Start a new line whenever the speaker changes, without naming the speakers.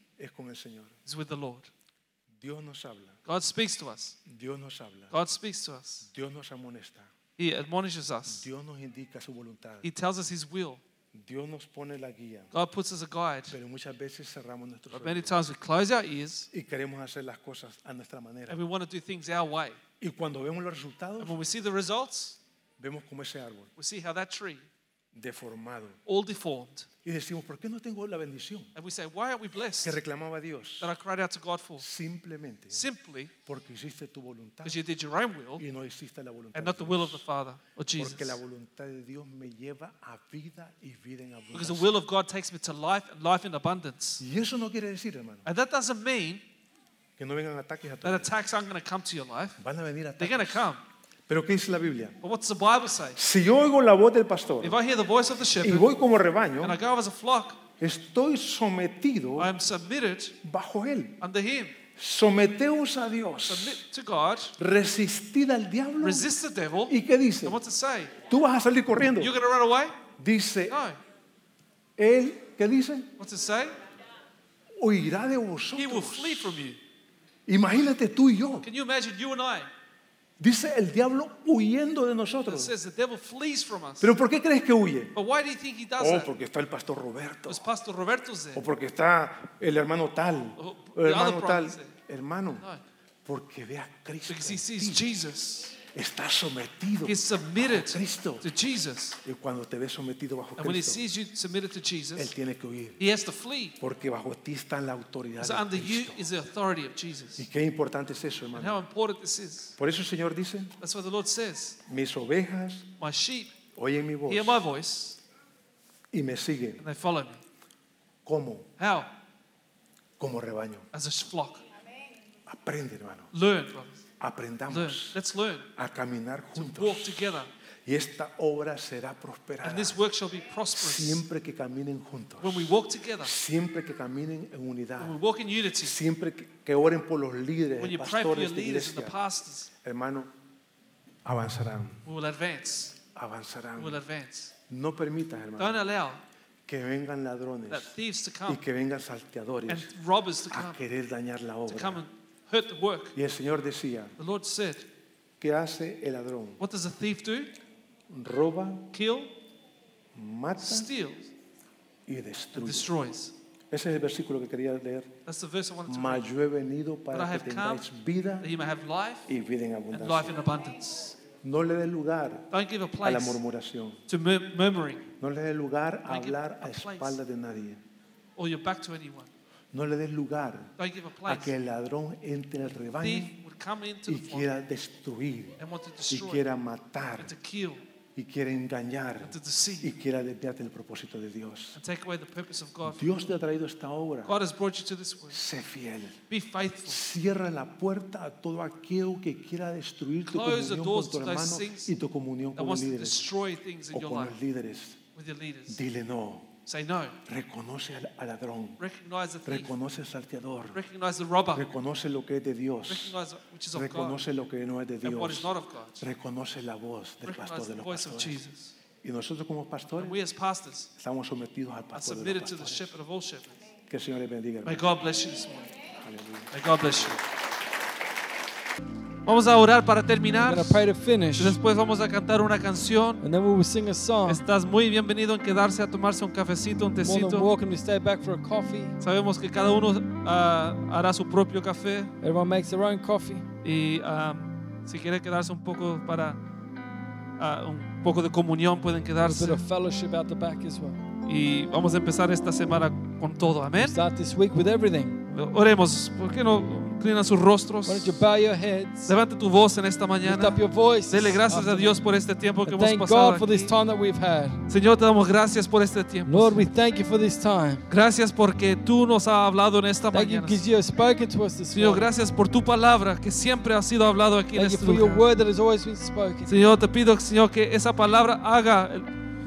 es con el Señor.
is with the Lord.
Dios nos habla,
God speaks to us.
Dios nos habla,
God speaks to us.
Dios nos amonesta,
He admonishes us.
Dios nos indica su voluntad,
He tells us His will.
Dios nos pone la guía.
God puts us a guide.
Pero muchas veces cerramos nuestros
But many
oídos
times we close our ears
y queremos hacer las cosas a nuestra manera.
and we want to do things our way.
Y cuando vemos los
And
resultados,
when we see the results,
vemos como ese árbol
we see how that tree,
deformado.
all deformed,
Y decimos, ¿por qué no tengo la bendición
and we say, Why aren't we
que
blessed?
reclamaba Dios?
That I cried out to God for.
Simplemente
Simply
porque hiciste tu voluntad
because you did your own will
y no hiciste la voluntad
and
de
not the will of the
Dios.
Father or
Porque la
Jesus.
voluntad de Dios me lleva a vida y vida en
Because the
abundancia.
will of God takes me to life and life in abundance.
Y eso no quiere decir, hermano,
And that doesn't mean
que no vengan ataques a tu
that
vida.
attacks aren't going to come to your life.
Van a venir
They're going
ataques.
to come.
Pero ¿qué dice la Biblia?
But what's the Bible say?
Si yo oigo la voz del pastor
If I hear the voice of the
y
shepherd
voy como rebaño,
and I go as a flock,
estoy sometido
I am submitted
bajo él.
under him.
Someteos a Dios.
Submit to God,
Resistid al diablo.
resist the devil.
¿Y qué dice?
And what's it say?
Tú vas a salir corriendo.
You're going to run away?
Dice,
No.
él, ¿qué dice?
What's it say?
Huirá de
He will
vosotros.
flee from you.
Imagínate tú y yo.
Can you imagine you and I?
Dice el diablo huyendo de
It
nosotros.
says the devil flees from us.
¿Pero por qué crees que huye?
But why do you think he does
Oh,
that?
porque está el pastor Roberto.
Because Pastor Roberto's there.
O porque está el hermano tal.
Oh,
O el
the
hermano
other
tal.
prophets
Hermano,
No.
porque ve a Cristo.
Because he sees Jesus.
Está sometido.
He's submitted
Cristo.
to Jesus.
Y cuando te ves sometido bajo
And when he
Cristo,
sees you submitted to
Él
Jesus,
tiene que huir.
he has to flee.
Porque bajo ti está la autoridad
Because
de
under you
Cristo.
is the authority of
Y
Jesus.
qué importante es eso,
And
hermano.
how important this is.
Por eso el Señor dice,
That's what the Lord says.
mis ovejas
My sheep
oyen mi voz
hear my voice
y me siguen.
and they follow me.
¿Cómo?
How?
Como rebaño.
As a flock.
Aprende, hermano.
Learn, brothers. Learn.
Aprendamos
Let's learn
a caminar
to walk
juntos.
together.
Y esta obra será prosperada.
And this work shall be prosperous.
Siempre que caminen juntos.
When we walk together,
Siempre que caminen en
when we
unidad.
walk in unity,
Siempre que, que oren por los
when
líderes,
you pray for your
pastores de
leaders and the
iglesia.
pastors,
Hermano, avanzarán.
we will advance. We
Avanzarán.
will advance.
No permitas,
Don't
hermano,
allow
que vengan
that
ladrones
thieves to
y
come
que vengan
and
salteadores
robbers to
a
come
querer dañar la
to
obra.
come and hurt the work.
Y el Señor decía,
The Lord said,
¿qué hace el ladrón?
What does a thief do?
Roba,
Kill,
mata
steal,
y
and
destruye.
destroys.
Ese es el versículo que quería leer.
That's the verse I wanted to read.
Mas yo he venido
But I
para
have
que tengáis vida
That you may have life
y vida en
and life
abundancia.
in abundance.
No le dé lugar
Don't give a
a la
place
murmuración.
to mur- murmuring
No le dé lugar a
Don't give
hablar
a
a
place.
espaldas de nadie.
or your back to anyone.
No le des lugar
Don't give a
a que
place.
el ladrón entre al
Thief
rebaño
would come into
y
the flock
quiera destruir,
and want to
y
destroy,
quiera matar,
and to kill,
y quiera engañar,
and to
y
deceive,
quiera desviarte del propósito de Dios.
and take away the purpose of God.
Dios te ha traído esta obra.
God has brought you to this world.
Sé fiel.
Be faithful.
Cierra la puerta a todo aquello que quiera destruir tu
Close the
comunión
doors
con tu
to those
hermano
things
y tu comunión
that
con los
wants to
líderes
destroy things
o
in your
con
life
los líderes.
with your leaders.
Dile no.
Say no.
Reconoce al, al ladrón.
Recognize the thief.
Reconoce al salteador.
Recognize the robber.
Reconoce lo que es de Dios.
Recognize which is of God
Reconoce lo que no es de
and what is
Dios.
not of God.
Reconoce la voz del pastor
Recognize
de
the
los
voice of
pastores.
Jesus.
Y nosotros como
And
pastores
we as pastors
estamos sometidos al
are
pastor de
submitted
los
to the
pastores.
shepherd of all shepherds.
Que el Señor les bendiga.
May
hermano.
God bless you this morning.
Aleluya.
May God bless you. Vamos a orar para
I'm
terminar.
going to pray to finish,
Y después vamos a cantar una canción.
and then we will sing a song.
Estás muy bienvenido en quedarse a tomarse un cafecito, un
More than
tecito.
welcome to stay back for a coffee.
Sabemos que cada uno ah, hará su propio café.
Everyone makes their own coffee.
Y um, si quiere quedarse un poco para ah, un poco de comunión, pueden
A bit
quedarse.
of fellowship out the back as well.
Y vamos a empezar esta semana con todo. Amén.
Start this week with everything.
Oremos. ¿Por qué no inclinan sus rostros?
Why don't you bow your heads,
Levanta tu voz en esta
lift
mañana.
up your voice,
Dele gracias a
after
Dios por este tiempo
that.
que
And
hemos
thank
pasado.
God for this
aquí.
time that we've had.
Señor, te damos gracias por este tiempo.
Lord, we thank you for this time.
Gracias porque tú nos has hablado en esta
Thank you
mañana.
because you have spoken to us this
Señor,
morning.
gracias por tu palabra que siempre ha sido hablado aquí en
Thank you
este
for your
lugar.
word that has always been spoken.
Señor, te pido, Señor, que esa palabra haga el-